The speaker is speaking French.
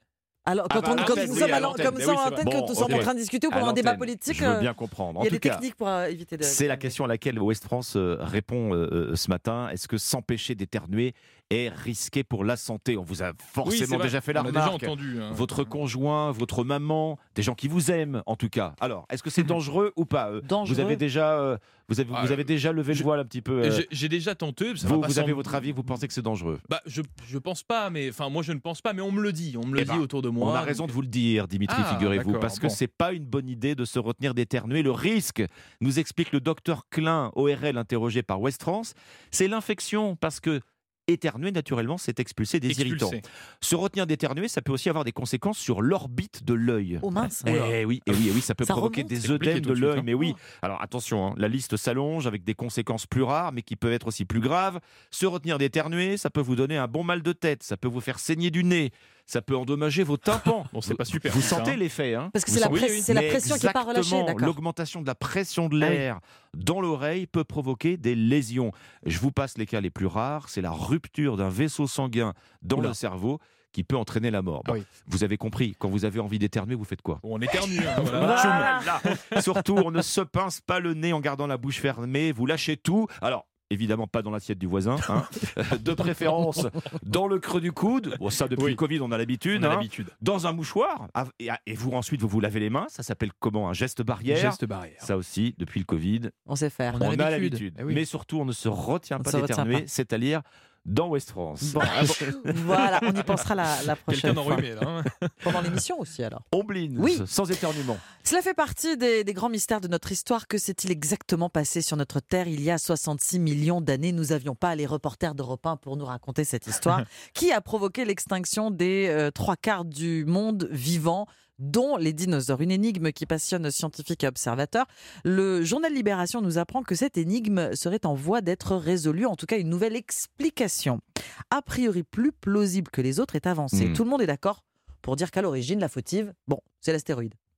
Alors, Ah quand bah, on, à quand l'antenne, nous oui, sommes à à l'an- l'antenne. comme Eh ça oui, en c'est antenne, vrai. quand Bon, nous ok. sommes en train de discuter ou À pendant un débat l'antenne, politique, Je veux euh, bien comprendre. il En y a tout des cas, techniques pour euh, éviter de. c'est la question à laquelle Ouest France euh, répond euh, euh, ce matin. Est-ce que s'empêcher d'éternuer est risqué pour la santé On vous a Oui, c'est forcément vrai, déjà fait la on a remarque. Déjà entendu, hein. votre conjoint, votre maman, des gens qui vous aiment en tout cas. Alors, est-ce que c'est dangereux ou pas Euh, Vous Dangereux. avez déjà, euh, vous avez, Mhm. Ah, vous avez déjà levé je- le voile un petit peu. euh, J'ai- J'ai déjà tenté. ça vous va pas vous avez sans- votre avis, vous pensez que c'est dangereux. Bah, je, je pense pas, mais enfin, moi je ne pense pas, mais on me le dit, on me le Eh dit ben, autour de moi. On a raison de vous le dire, Dimitri, Ah, figurez-vous, d'accord, parce que bon. c'est pas une bonne idée de se retenir d'éternuer. Le risque, nous explique le docteur Klein, ORL interrogé par West France, c'est l'infection, parce que éternuer naturellement, c'est expulser des Expulsé. irritants. Se retenir d'éternuer, ça peut aussi avoir des conséquences sur l'orbite de l'œil. Oh mince. Eh oui, eh oui, eh oui, ça peut Ça provoquer remonte. Oh. des C'est compliqué œdèmes tout de de suite, l'œil, hein. mais oui. Alors attention, hein, la liste s'allonge avec des conséquences plus rares, mais qui peuvent être aussi plus graves. Se retenir d'éternuer, ça peut vous donner un bon mal de tête, ça peut vous faire saigner du nez, ça peut endommager vos tympans. Bon, c'est pas super, Vous ça, sentez hein. l'effet, hein Parce que Vous c'est la, sentez- oui, presse- oui. c'est la Mais pression qui n'est pas relâchée, exactement, d'accord Ah L'augmentation de la pression de l'air dans l'oreille peut provoquer des lésions. Je vous passe les cas les plus rares. C'est la rupture d'un vaisseau sanguin dans Oula. le cerveau qui peut entraîner la mort. Ah Bon, oui. Vous avez compris, quand vous avez envie d'éternuer, vous faites quoi On éternue. hein, voilà. Surtout, on ne se pince pas le nez en gardant la bouche fermée, vous lâchez tout. Alors, Évidemment pas dans l'assiette du voisin, hein. de préférence dans le creux du coude. Bon, ça depuis Oui. le Covid on a l'habitude. On a hein. l'habitude. Dans un mouchoir Ah, et, et vous ensuite vous vous lavez les mains. Ça s'appelle comment un geste barrière. Geste barrière. Ça aussi depuis le Covid On sait faire. On on, a a l'habitude. l'habitude. Eh oui. Mais surtout on ne se retient On pas se retient d'éternuer, c'est-à-dire dans West France. Ah, Bon, voilà, on y pensera la, la Quelqu'un prochaine fois. d'enrhumé, là. hein. Pendant l'émission aussi, alors. Ombline, Oui. sans éternuement. Cela fait partie des, des grands mystères de notre histoire. Que s'est-il exactement passé sur notre Terre il y a 66 millions d'années Nous n'avions pas les reporters d'Europe 1 pour nous raconter cette histoire. qui a provoqué l'extinction des euh, trois quarts du monde vivant dont les dinosaures. Une énigme qui passionne scientifiques et observateurs. Le journal Libération nous apprend que cette énigme serait en voie d'être résolue, en tout cas une nouvelle explication, a priori plus plausible que les autres, est avancée. Mm. Tout le monde est d'accord pour dire qu'à l'origine, la fautive, bon, c'est l'astéroïde.